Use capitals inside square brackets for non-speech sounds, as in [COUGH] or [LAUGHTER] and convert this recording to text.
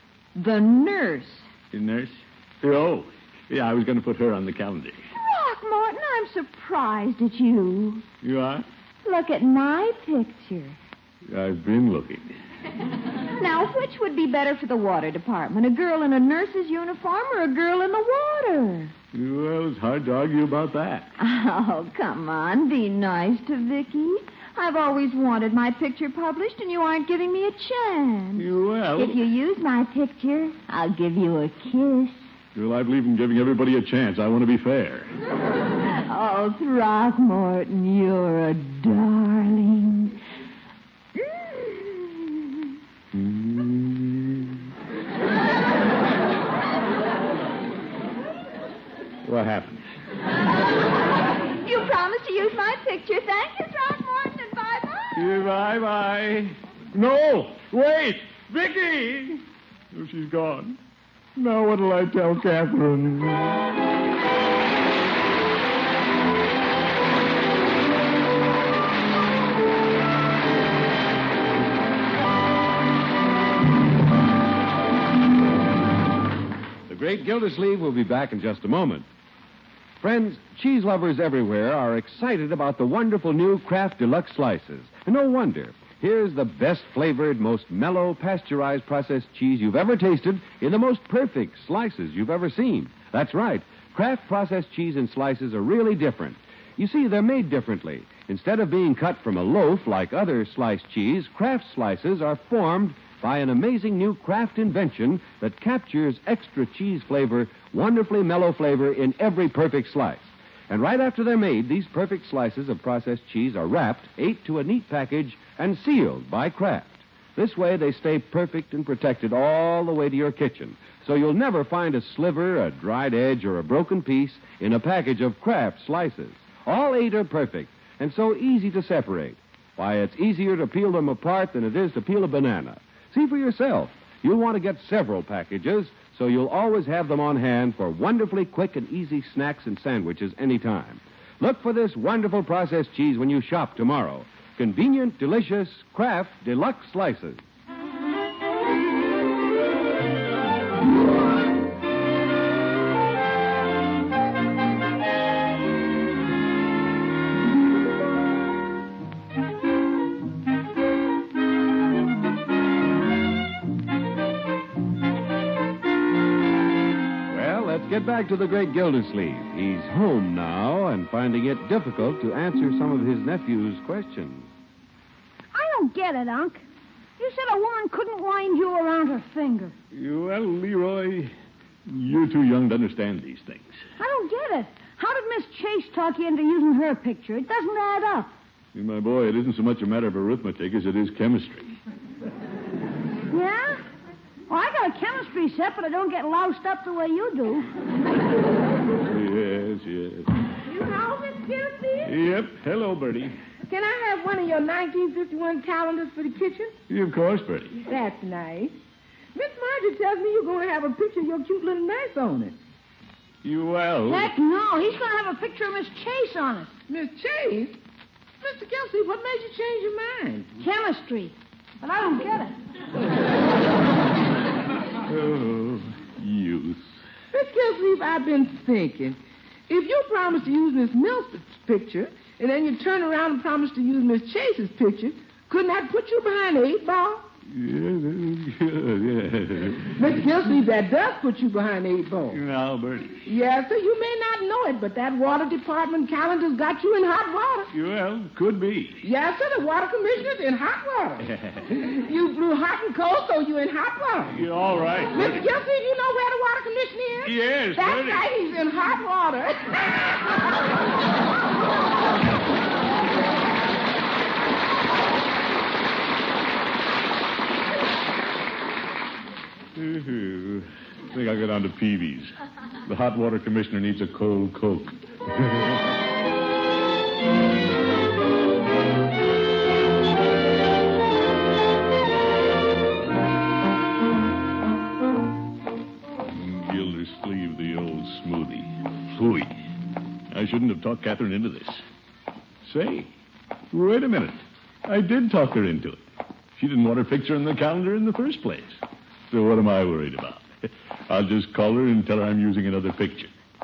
The nurse. Nurse? Oh, yeah, I was going to put her on the calendar. Throckmorton, I'm surprised at you. You are? Look at my picture. I've been looking. Now, which would be better for the water department? A girl in a nurse's uniform or a girl in the water? [LAUGHS] Well, it's hard to argue about that. Oh, come on. Be nice to Vicky. I've always wanted my picture published, and you aren't giving me a chance. Well, If you use my picture, I'll give you a kiss. well, I believe in giving everybody a chance. I want to be fair. Oh, Throckmorton, you're a darling. Mm. What happened? You promised to use my picture. Thank you, Throckmorton, and bye-bye. Bye bye. No, wait, Vicky. Oh, she's gone. Now what'll I tell Catherine? The great Gildersleeve will be back in just a moment. Friends, cheese lovers everywhere are excited about the wonderful new Kraft Deluxe slices. And no wonder. Here's the best flavored, most mellow, pasteurized processed cheese you've ever tasted in the most perfect slices you've ever seen. That's right. Kraft processed cheese and slices are really different. You see, they're made differently. Instead of being cut from a loaf like other sliced cheese, Kraft slices are formed by an amazing new Kraft invention that captures extra cheese flavor, wonderfully mellow flavor in every perfect slice. And right after they're made, these perfect slices of processed cheese are wrapped, ate to a neat package, and sealed by Kraft. This way, they stay perfect and protected all the way to your kitchen, so you'll never find a sliver, a dried edge, or a broken piece in a package of Kraft slices. All eight are perfect, and so easy to separate. Why, it's easier to peel them apart than it is to peel a banana. See for yourself. You'll want to get several packages, so you'll always have them on hand for wonderfully quick and easy snacks and sandwiches anytime. Look for this wonderful processed cheese when you shop tomorrow. Convenient, delicious, Kraft Deluxe Slices. Well, let's get back to the great Gildersleeve. He's home now and finding it difficult to answer some of his nephew's questions. I don't get it, Unc. You said a woman couldn't wind you around her finger. Well, Leroy, you're too young to understand these things. I don't get it. How did Miss Chase talk you into using her picture? It doesn't add up. My boy, it isn't so much a matter of arithmetic as it is chemistry. Yeah? Well, I got a chemistry set, but I don't get loused up the way you do. Yes, yes. You know, Miss Gildersleeve? Yep. Hello, Bertie. Can I have one of your 1951 calendars for the kitchen? Of course, Bertie. That's nice. Miss Marjorie tells me you're going to have a picture of your cute little knife on it. You well. Heck no, he's going to have a picture of Miss Chase on it. Miss Chase? Mr. Kelsey, what made you change your mind? Chemistry. But I don't get it. Oh, youth. Miss Gillsleeve, I've been thinking. If you promise to use Miss Milford's picture, and then you turn around and promise to use Miss Chase's picture, couldn't that put you behind the eight ball? Yeah, Miss Gillsleeve, that does put you behind the eight ball. yeah. [LAUGHS] Now, Bertie. Yes, sir, you may not know it, but that water department calendar's got you in hot water. Well, could be. [LAUGHS] Yes, sir, the water commissioner's in hot water. you blew hot and cold, so you're in hot water. Yeah, all right, Miss Bertie. Gillsleeve, you know where the water commissioner is? Yes, That's Bertie. right, he's in hot [LAUGHS] water. Ooh, Mm-hmm. I think I'll go down to Peavy's. The hot water commissioner needs a cold coke. Gildersleeve, the old smoothie. Phooey. I shouldn't have talked Catherine into this. Say, wait a minute. I did talk her into it. She didn't want her picture in the calendar in the first place. So what am I worried about? [LAUGHS] I'll just call her and tell her I'm using another picture.